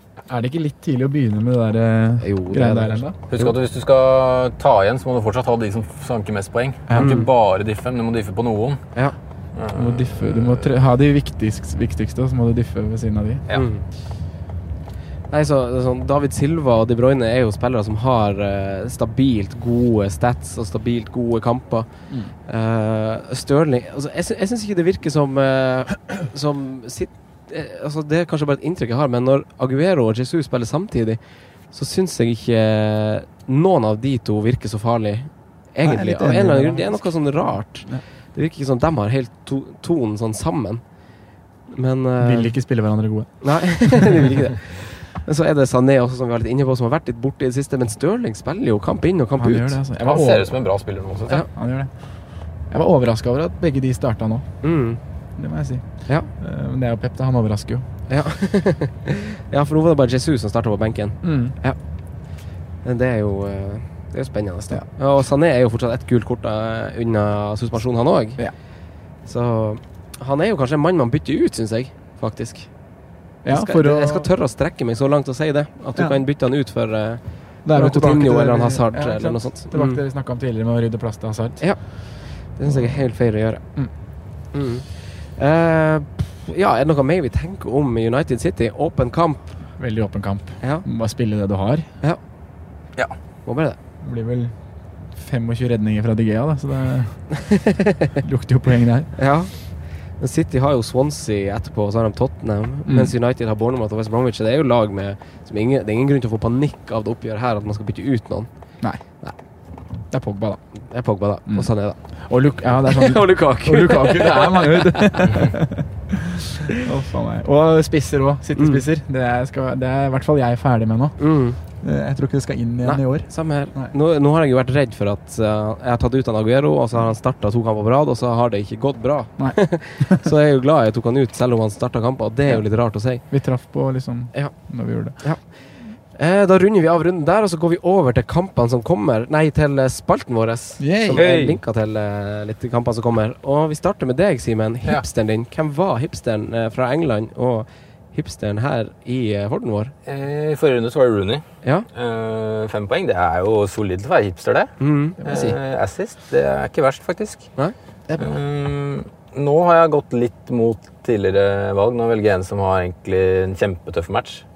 Er det ikke litt tidlig å begynne med det der eh, Jo, er det der ennå? Husk at hvis du skal ta igjen, så må du fortsatt ha de som sanker mest poeng. Du kan Mm. ikke bare diffe, men du må diffe på noen. Ja. Du må, diffe, du må tre, ha de viktigste, viktigste, og så må du diffe ved siden av de. Ja. Mm. Nei, så, sånn, David Silva og De Bruyne er jo spillere som har uh, stabilt gode stats og stabilt gode kamper. Mm. Uh, Stirling altså, Jeg, sy jeg syns ikke det virker som, uh, som sitt, eh, altså, Det er kanskje bare et inntrykk jeg har, men når Aguero og Jesus spiller samtidig, så syns jeg ikke noen av de to virker så farlig, er egentlig. Av en eller annen grunn. det, Det er noe sånn rart. Ja. Det virker ikke som de har helt to tonen sånn sammen. Men uh, Vil ikke spille hverandre gode. Nei, de vil ikke det. Men så er det Sané også, som vi har litt inne på, som har vært litt borte i det siste. Men Stirling spiller jo kamp inn og kamp Han ut. det, altså. Han ser ut som en bra spiller nå. Ja. han gjør det. Jeg var overraska over at begge de starta nå. Mm. Det må jeg si. Ja. Eh, Men det er jo Pep, da. Han overrasker jo. Ja. ja, for nå var det bare Jesus som starta på benken. Mm. Men det er jo, eh, det er jo spennende. Da. Ja. Og Sané er jo fortsatt ett gult kort eh, unna suspensjon, han òg. Ja. Så han er jo kanskje en mann man bytter ut, syns jeg. Faktisk. Ja, jeg, skal, for å, jeg skal tørre å strekke meg så langt og si det. At du Ja. kan bytte han ut for uh, tilbake Coutinho eller vi- han Hazard ja, eller noe sånt. Tilbake Mm. til det vi snakka om tidligere med å rydde plass til Hazard. Ja. Det syns jeg er helt feil å gjøre. Mm. Mm. Uh, ja, er det noe mer vi tenker om United City? Åpen kamp. Veldig åpen kamp. Ja, Må Bare spille det du har. Ja, må bare det. Det blir vel 25 redninger fra Digea, da, så det lukter jo poeng der. Ja. City har jo Swansea etterpå, og så har de Tottenham. Mm. Mens United har Bournemouth og West Bromwich. Det er jo lag med som ingen, Det er ingen grunn til å få panikk av det oppgjøret her, at man skal bytte ut noen. Nei. Nei. Det er Pogba, da. Det er Pogba, da. Mm. Og Sané, da. Og, Luk ja, sånn og Lukaku. Og Lukaku. Det er mange, vet meg. Og spisser òg. Sittespisser. Mm. Det, skal- det er i hvert fall jeg ferdig med nå. Mm. Eh, Jeg tror ikke det skal inn igjen Nei. i år. Samme her. Nå, nå har jeg jo vært redd for at uh, jeg har tatt ut han Aguero, og så har han starta to kamper på rad, og så har det ikke gått bra. Så jeg er jo glad jeg tok han ut, selv om han starta kamper, og det er jo litt rart å si. Vi traff på liksom Ja. når vi gjorde det. Eh, da runder vi av runden der, og så går vi over til kampene som kommer Nei, til eh, spalten vår. Yay. Som er linka til eh, litt kampene som kommer. Og vi starter med deg, Simen. Ja. Din. Hvem var hipsteren eh, fra England, og hipsteren her i eh, horden vår? Eh, I forrige runde så var det Rooney. Ja? Eh, fem poeng. Det er jo solid å være hipster, det. Mm, det si. Eh, assist, det er ikke verst, faktisk. Nei, det er bra. Um, nå har jeg gått litt mot tidligere valg. Nå velger jeg en som har egentlig en kjempetøff match.